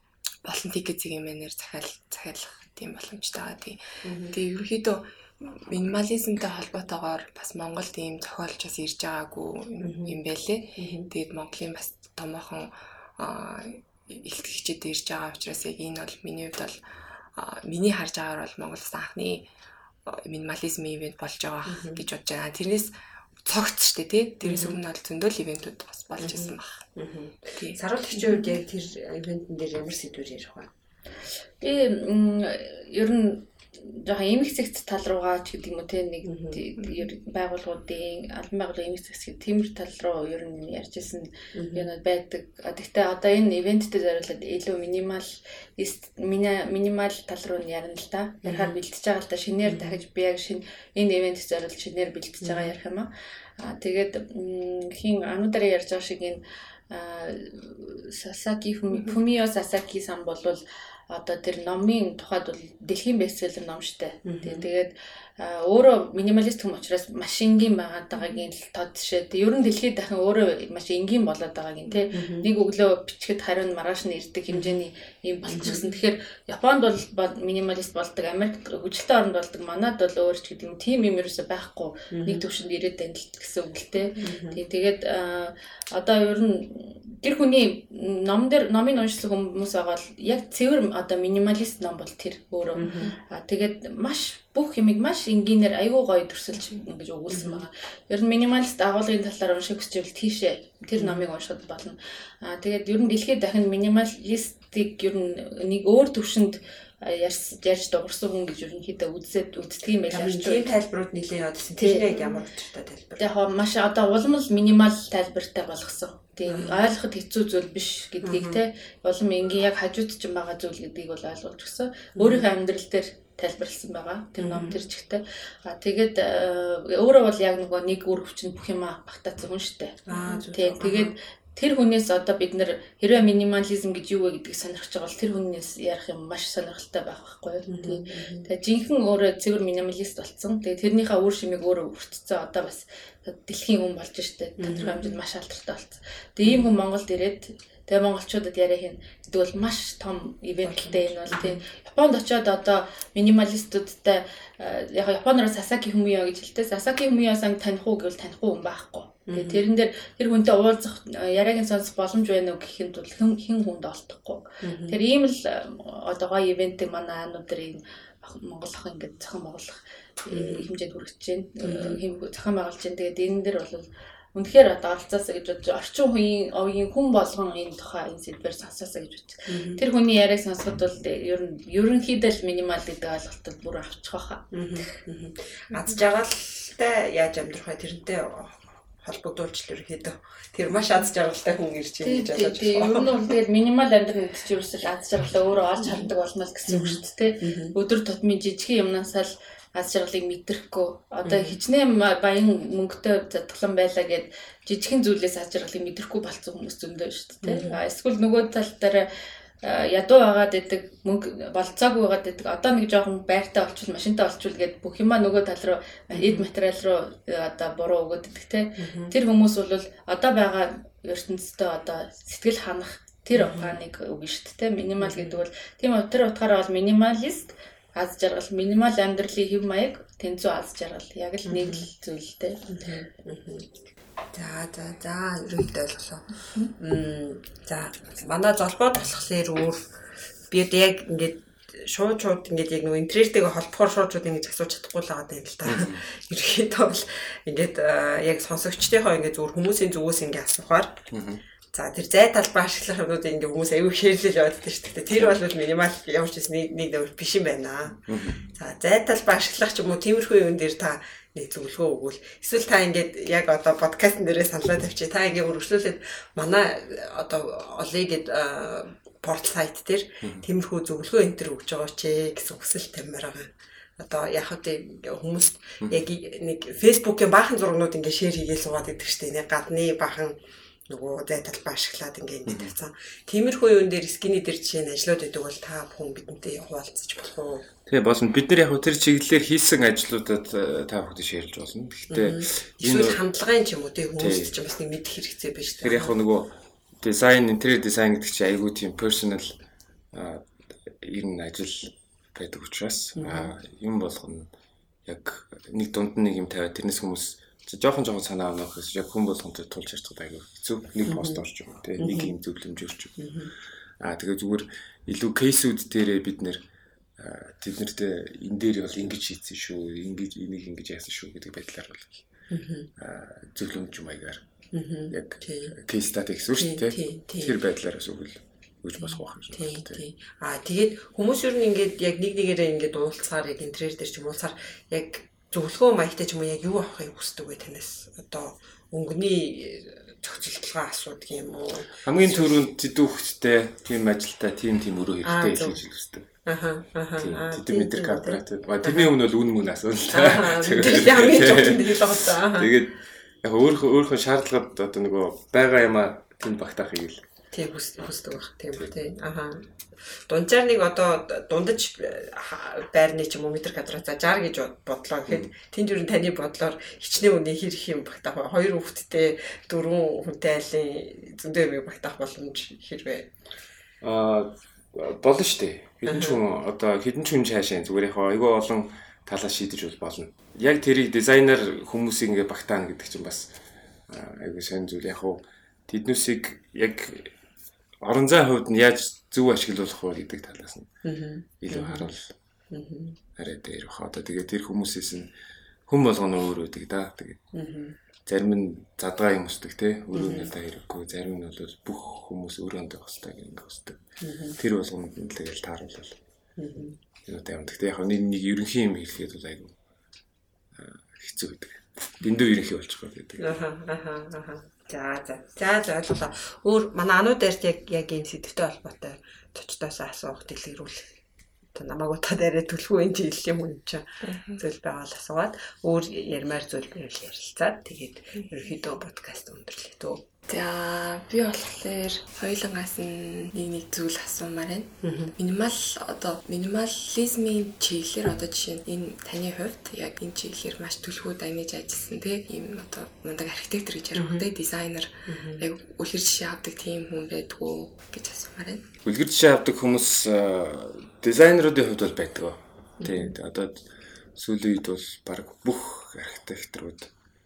болон тикетийн мэнээр захиал захиалах тийм боломжтой байгаа. Тэгээ ерөнхийдөө минимализмтай холбоотойгоор бас Монголд ийм зохиолч бас ирж байгаагүй юм байлээ. Тэгээд Монголын бас томоохон илтгэгчид ирж байгаа учраас яг энэ бол миний хувьд бол миний харж байгаагаар бол Монголс анхны минимализм ивент болж байгаа гэж бодож байна. Тэрнээс цогц штэ тий. Тэрээс өмнө бол зөндөл ивентүүд бас болж исэн баг. Тий. Саруулагчийн үед яг тэр ивентэн дээр ямар сэдвэр ярих вэ? Би ер нь жоохон эмх зэгц тал руугаа ч гэдэг юм уу те нэг байгууллагуудын албан байгууллагын эмх зэгц гэх тиймэр тал руу ер нь ярьж исэн юмуд байдаг. Гэхдээ одоо энэ ивенттэй зориулаад илүү минимал минимал тал руу нь ярина л да. Ярахаар бэлтэж байгаа л да. Шинээр дахиж би яг шинэ энэ ивент зориулж шинээр бэлтэж байгаа ярих юм аа. Тэгээд хин ануудаараа ярьж байгаа шиг энэ Сасаки Фумио Сасаки сан болвол одоо тэр номын тухайд бол дэлхийн бестселлер ном штэ. Тэгээд өөрөө минималист хүм учраас маш энгийн байгаад байгаагийн л тод. Тэг ер нь дэлхийд дахин өөрөө маш энгийн болоод байгаагийн тий. Нэг өглөө бичгэд хариу нь маргааш нь ирдэг хэмжээний юм болчихсон. Тэгэхээр Японд бол минималист болдог, Америкт хөгжилтэй оронд болдог, манад бол өөр ч гэдэг юм тийм юм ерөөсөй байхгүй. Нэг төвшөнд ирээд л гэсэн үг л тий. Тэгээд одоо ер нь гэр хүний ном дээр номын уншсан хүмүүс байгаа л яг цэвэр одоо минималист ном бол тэр өөрөө. Тэгээд маш бүх юмыг маш энгийнээр аюу гоё төрсөлж ингэж өгүүлсэн байгаа. Ер нь минималист агуулгын талаар унших гэж байвал тийшээ тэр номыг уншихад болно. Аа тэгээд ер нь дэлхийд дахин минималистик ер нь нэг өөр төвшөнд ярьж ярьж дуурсан хүн гэж ерөнхийдөө үзээд үздэг юм байлаа шүү. Тийм тайлбарууд нэлээд. Тэр яг ямар учиртай тайлбар. Яг маш одоо улам л минимал тайлбартай болгосон. Тийм ойлгоход хэцүү зүйл биш гэдгийг те улам энгийн яг хажууд ч байгаа зүйл гэдгийг бол ойлгуулж өгсөн. Өөрийнхөө амьдрал дээр тайлбарлсан байгаа. Тэр ном тэр чигтээ. А тэгээд э, өөрөө бол яг нөгөө нэг үр хүчинд бүх юм багтаацсан хүн. Аа тийм. Тэгээд тэр хүнээс одоо бид нэр хэрвээ минимализм гэж юу вэ гэдгийг сонирхож байгаа бол тэр хүнээс ярих юм маш сонирхолтой байх байхгүй юу. Тийм. Тэгээд жинхэнэ өөрөө цэвэр минималист болсон. Тэгээд тэрнийхээ үр шимийг өөрөө өртцсөн. Одоо бас дэлхийн хүн болж штэ. Тодорхой хэмжээнд маш алдартай болсон. Тэгээд ийм хүн Монголд ирээд Тэгээ монголчуудад яриа хийн гэдэг бол маш том ивенттэй энэ бол тийм. Японд очиод одоо минималистуудтай э, яг Японоор Сасаки Хумио гэж хэлдэг. Сасаки Хумио-сан таних уу гэвэл танихгүй хүн байхгүй. Тэгээ тэрэн дээр тэр хүнтэй уулзах э, яриагийн сонсох боломж байна уу гэхэд бол хэн хэн хүнд олдохгүй. Тэр ийм л одоо гоё ивентийг манай аанууд дээр энэ Монголох ингээд цохон Монголох э, хэмжээнд хүрэж байна. Э, хэм цохон байгуулж байна. Тэгээд энэ дээр бол үнэхээр одоо оролцоосаа гэж бодож орчин үеийн овгийн хүн болгон энэ тухай энэ сэдвэр сонсоосаа гэж бодчих. Тэр хүний яриаг сонсоход бол ер нь ерөнхийдөө л минимал гэдэг ойлголтод бүр авчих واخа. Аз жаргалтай яаж амьдрах вэ? Тэрнтэй холбогдуулж л ерөөхдөө тэр маш аз жаргалтай хүн ирж байна гэж ойлгож байна. Тийм ер нь тэгэл минимал амьдрах гэдэг чинь ерөөсөө аз жаргалаа өөрөө олж хардаг болно л гэсэн үг шүү дээ. Өдөр тутмын жижиг юмнаас л аз жаргалыг мэдрэхгүй одоо хичнээн баян мөнгөтэй задглан байлаа гэд жижигхэн зүйлээс аз жаргалыг мэдрэхгүй болцсон хүмүүс зөндөө шүү дээ. Эсвэл нөгөө тал дээр ядуу байгаад идэг мөнгө болцоогүй байгаад идэг. Одоо нэг жоохон байртай болчвол машинтай болчвол гэд бүх юмаа нөгөө тал руу эд материал руу одоо буруу өгöd идэг те. Тэр хүмүүс бол одоо байгаа ертөнцийн одоо сэтгэл ханах тэр ухааныг өгнө шүү дээ минимал гэдэг бол тийм тэр утгаараа бол минималист аз жаргал минимал амьдралын хэв маяг тэнцүү аз жаргал. Яг л нэг л зүйлтэй. За за за ерөнхийдөө ойлголоо. Мм за манай золбоо болохоор өөр би одоо яг ингээд шууд шууд ингээд яг нөгөө интернеттэйгээ холбохоор шууд шууд ингэж асууж чадахгүй л байгаа юм л та. Ерөнхийдөө бол ингээд яг сонсогчдийнхоо ингээд зүгээр хүмүүсийн зүгээс ингээд асуухаар За тэр зай талбай ашиглах юмнууд ингээ хүмүүс аюу хэрэглэл яваад байдаг шүү дээ. Тэр бол минимал ямар ч нэг нэг дэвэр биш юм байна. За зай талбай ашиглах ч юм уу тиймэрхүү юм дээр та нэг зөвлөгөө өгвөл. Эсвэл та ингээд яг одоо подкастн дээрээ саналаа тавьчих. Та ингээ өргөжлүүлээд манай одоо олыг гээд портал сайт дээр тиймэрхүү зөвлөгөө энэ төр өгч байгаа ч гэсэн хүсэл тамир байгаа одоо яг хөтэ хүмүүс яг нэг фэйсбүүкийн баахан зургнууд ингээ шеэр хийгээл суугаад идэг штеп нэг гадны баахан нөгөө зай талбай ашиглаад ингээ ингэ тавьсан. Тиймэрхүү юун дээр скины дээр жишээ нь ажлууд өгдөг бол та бүхэн бидэнтэй хуваалцаж болох уу? Тэгээ болно. Бид нар яг тэр чиглэлээр хийсэн ажлуудад э, та бүхэнд шеэрлж болно. Гэхдээ энэ хандлагын ч юм уу тий хүмүүст ч бас нэг мэдэх хэрэгцээ байна шүү дээ. Тэр яг нөгөө дизайн, интерьер дизайн гэдэг чинь айгүй тийм personal ер нь ажил байдаг учраас юм болгоно яг нэг дунд нэг юм тавиад тэрнээс хүмүүс жоохон жоохон санаа гэсэн яг хүн болгонд тулж ярьцгаад айгүй хэцүү. Нэг пост орж юм те нэг юм зөвлөмж өрч юм аа тэгээ зүгээр илүү кейсүүд дээрээ бид нэр тэднэрт энэ дээр бол ингэж хийсэн шүү ингэж энийг ингэж яасан шүү гэдэг байдлаар бол аа зөвлөмж маягаар яг кейс стати гэсэн шүү дээ тэр байдлаар бас үгэл гэж босох байх юм шиг байна. Аа тэгээд хүмүүс юу нэг ингээд яг нэг нэгээрээ ингээд уулзахаар яг интерьер дээр ч юм уулзахаар яг зөвлөгөө маягтай ч юм уу яг юу авахыг хүсдэг вэ танаас одоо өнгөний зохицолтолгоо асуудаг юм уу хамгийн түрүүнд тэдүүхтэй тийм ажилтаа тийм тийм өрөө хэрэгтэй хийж хүсдэг Аха аха. Тэд метр квадрат. Тэрний өмнө бол үн мөн асуудал. Тэгээд хамгийн чухал нь л байгаа. Тэгээд яг өөрөө өөрөө шаардлагад одоо нөгөө байгаа юмаа тэнд багтаахыг л тийм хүсдэг байх. Тийм үү тийм. Аха. Дунджаар нэг одоо дундаж байрны ч юм уу метр квадрат за 60 гэж бодлоо гэхэд тэнд юу таны бодлоор хичнээн үнэ хэрэг юм багтаах вэ? Хоёр хүүхэдтэй дөрвөн хүнтэй айлын зөндөө юм багтаах боломж хэрвээ? Аа болно шүү дээ. Хэдэн ч хүн одоо хэдэн ч хүн цаашаа зүгээр яг айгүй олон талаас шийдэж бол болно. Яг тэрийг дизайнер хүмүүсийг ингээ багтаана гэдэг чинь бас айгүй сайн зүйл яг хуу тэднүүсийг яг орон зайн хувьд нь яаж зөв ашиглуулах вэ гэдэг талаас нь илүү харуул. Арай дээр баха. Одоо тэгээд тэр хүмүүсээс нь хүм болгоно өөр үүдэг да. Тэгээд зарим нь задгаа юм өсдөг те өөрөө надад хэрэггүй зарим нь бол бүх хүмүүс өрөөндөө хөстэй ингэ хөсдөг. Тэр болгонд нь тэгэл тааруулал. Энэ одоо юм. Гэхдээ яг нэг нэг ерөнхий юм хэлгээд бол айгу хэцүү гэдэг. Дэндүү ерөнхий болчихгоо гэдэг. Аха аха аха. За за. За за ойлголоо. Өөр манай анууд дээрт яг яг энэ сэдвтэй холбоотой точдоос асуух дэлгэрүүл намайг утаад арай төлхөө энэ жил юм юм чи зүйл байгаал асуугаад өөр ярмаар зүйл байвал ярилцаад тэгээд ерөөхдөө подкаст өндөрлөө төө. За би болохоор хоёулангаас нь нэг нэг зүйл асуумаар байна. Минимал одоо минимализмын чиглэлээр одоо жишээ нь энэ таны хувьд яг энэ чиглэлээр маш төлхөө дайнаж ажилласан тийм одоо мундаг архитектор гэж ярих үү дизайнер. Яг үлгэр жишээ авдаг тийм хүн байдгүй гэж асуумаар байна. Үлгэр жишээ авдаг хүмүүс дизайнеруудын хувьд бол байдаг. Тийм одоо сүүлийн үед бол баг бүх архитекторууд